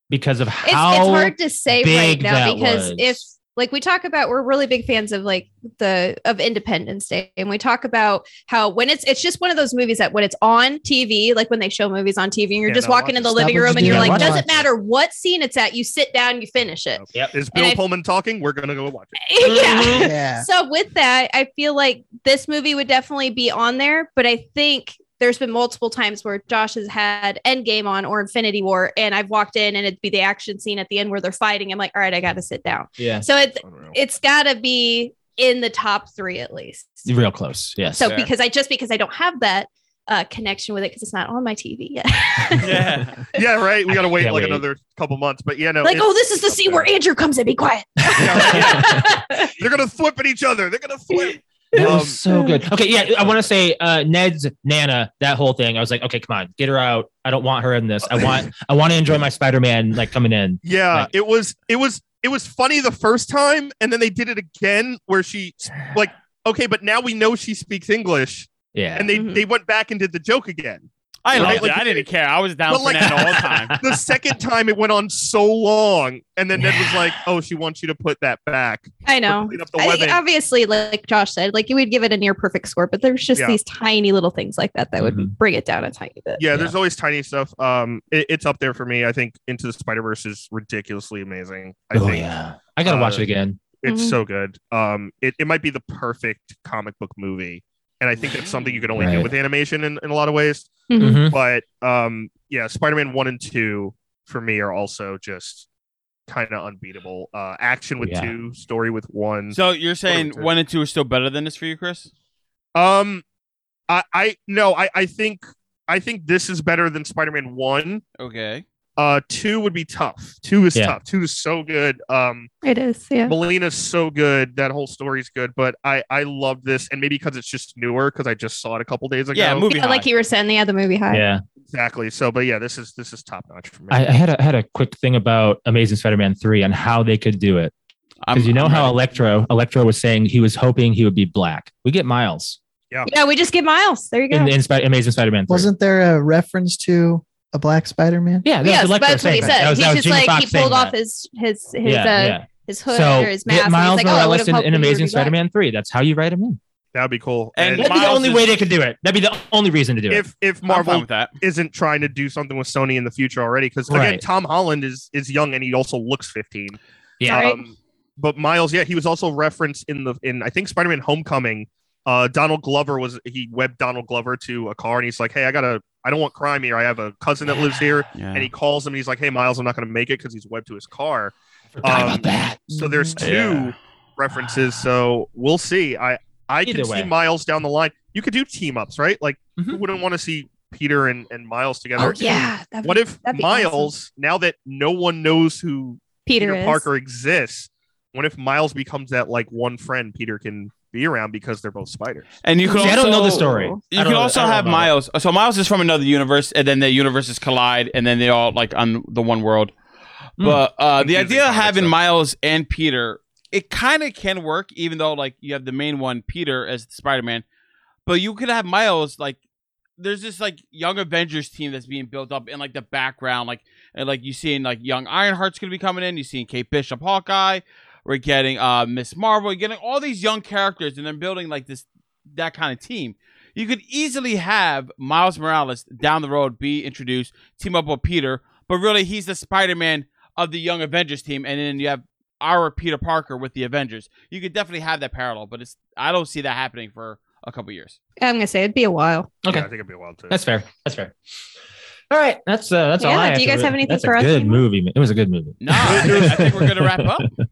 because of It's, it's how hard to say right big now that because was. if like we talk about we're really big fans of like the of Independence Day and we talk about how when it's it's just one of those movies that when it's on TV like when they show movies on TV and you're Yeah, just no, watch walking in it. the Stop living what room you and do. you're like Watch it. doesn't matter what scene it's at you sit down you finish it Is Bill And I- Pullman talking? We're gonna go watch it. Mm-hmm. yeah Yeah. So with that, I feel like this movie would definitely be on there, but I think there's been multiple times where Josh has had Endgame on or Infinity War, and I've walked in and it'd be the action scene at the end where they're fighting. I'm like, all right, I got to sit down. yeah, So it's I don't know. it's got to be in the top three at least. real close. Yes. So fair. because I just because I don't have that uh, connection with it because it's not on my TV yet. Yeah. Yeah, right. We gotta wait Can't like wait. another couple months, but yeah, no. like, it's- oh, this is the it's up scene where there. Andrew comes in. Be quiet. they're gonna flip at each other. They're gonna flip. That Um, was so good. Okay, yeah, I want to say uh, Ned's Nana, that whole thing. I was like, okay, come on, get her out. I don't want her in this. I want, I want to enjoy my Spider-Man like coming in. Yeah, Like- it was it was it was funny the first time, and then they did it again where she like okay, but now we know she speaks English, Yeah, and they Mm-hmm. Mhm. they went back and did the joke again. I Right, loved like- it. I didn't care. I was down But for like- that all the time. The second time it went on so long, and then Ned was like, "Oh, she wants you to put that back." I know. Clean up the I think um, webbing. obviously, like Josh said, like you would give it a near perfect score, but there's just Yeah. these tiny little things like that that would Mhm. bring it down a tiny bit. Yeah, there's always tiny stuff. Um, it- it's up there for me. I think Into the Spider Verse is ridiculously amazing. I oh think yeah, I gotta watch uh, it again. it's Mhm. so good. Um, it, it might be the perfect comic book movie, and I think that's something you can only do Right. with animation in, in a lot of ways. Mhm. Mhm. but um yeah spider-man 1 and 2 for me are also just kind of unbeatable. Uh, action with Yeah. two, story with one. So you're saying Perfect. one and two are still better than this for you, Chris? um, I, I no, I, I think I think this is better than Spider-Man One. Okay. Uh, two would be tough. Two is Yeah. tough. Two is so good. Um, It is, yeah. Melina's so good. That whole story's good. But I I love this, and maybe because it's just newer, because I just saw it a couple days ago. Yeah, movie yeah like high. you were saying, yeah, the movie high. yeah. exactly. So, but yeah, this is this is top notch for me. I, I had a I had a quick thing about Amazing Spider-Man three and how they could do it I'm- because you know I'm how ready. Electro Electro was saying he was hoping he would be black. We get Miles Yeah, we just get Miles. There you go. in, in Spi- Amazing Spider-Man. 3. Wasn't there a reference to a black Spider-Man? yeah, that yes, was Electro that's what he saying that. said. That was- He's that was just Jamie like Foxx he pulled saying off that. his his his yeah, uh yeah. his hood So or his mask. get and Miles he's like, oh, I would Morales have in, hoped in you would Amazing be black. Spider-Man three. That's how you write him in. That'd be cool. And That'd be the Miles only is- way they could do it. That'd be the only reason to do it. if if I'm fine Marvel with that. isn't trying to do something with Sony in the future already, because again, Right. Tom Holland is is young and he also looks fifteen. Yeah. Right. Um, but Miles, yeah, he was also referenced in the in I think Spider Man Homecoming. Uh, Donald Glover was he webbed Donald Glover to a car and he's like, hey, I gotta, I don't want crime here. I have a cousin that lives here, Yeah. and he calls him and he's like, hey, Miles, I'm not gonna make it because he's webbed to his car. Forgot um, about that. So there's two Yeah. references. So we'll see. I I Either can see way. Miles down the line. You could do team ups, right? Like who Mhm. wouldn't want to see Peter and, and Miles together? Oh yeah. that'd What be- if that'd be Miles, awesome. now that no one knows who Peter, Peter, is. Parker exists, what if Miles becomes that like one friend Peter can be around because they're both spiders? And you could See, I don't know the also- story. I You don't can know- also I don't have know about Miles. So Miles is from another universe, and then their universes collide, and then they all like on the one world. Hmm. But uh, the Confusing idea of comics, having though. Miles and Peter, it kind of can work, even though like you have the main one, Peter, as Spider Man. But you could have Miles like there's this like young Avengers team that's being built up in like the background, like and like you seeing like young Ironheart's gonna be coming in, you seeing Kate Bishop, Hawkeye, we're getting uh Miss Marvel, we're getting all these young characters, and then building like this that kind of team. You could easily have Miles Morales down the road be introduced, team up with Peter, but really he's the Spider-Man of the Young Avengers team, and then you have our Peter Parker with the Avengers. You could definitely have that parallel, but it's I don't see that happening for a couple years. I'm gonna say it'd be a while. Okay. Yeah, I think it'd be a while too. That's fair. That's fair. All right. That's uh, that's all. Yeah, I do you to guys re- have anything that's for a us, Good Nemo? movie. man. It was a good movie. No, I think, I think we're gonna wrap up.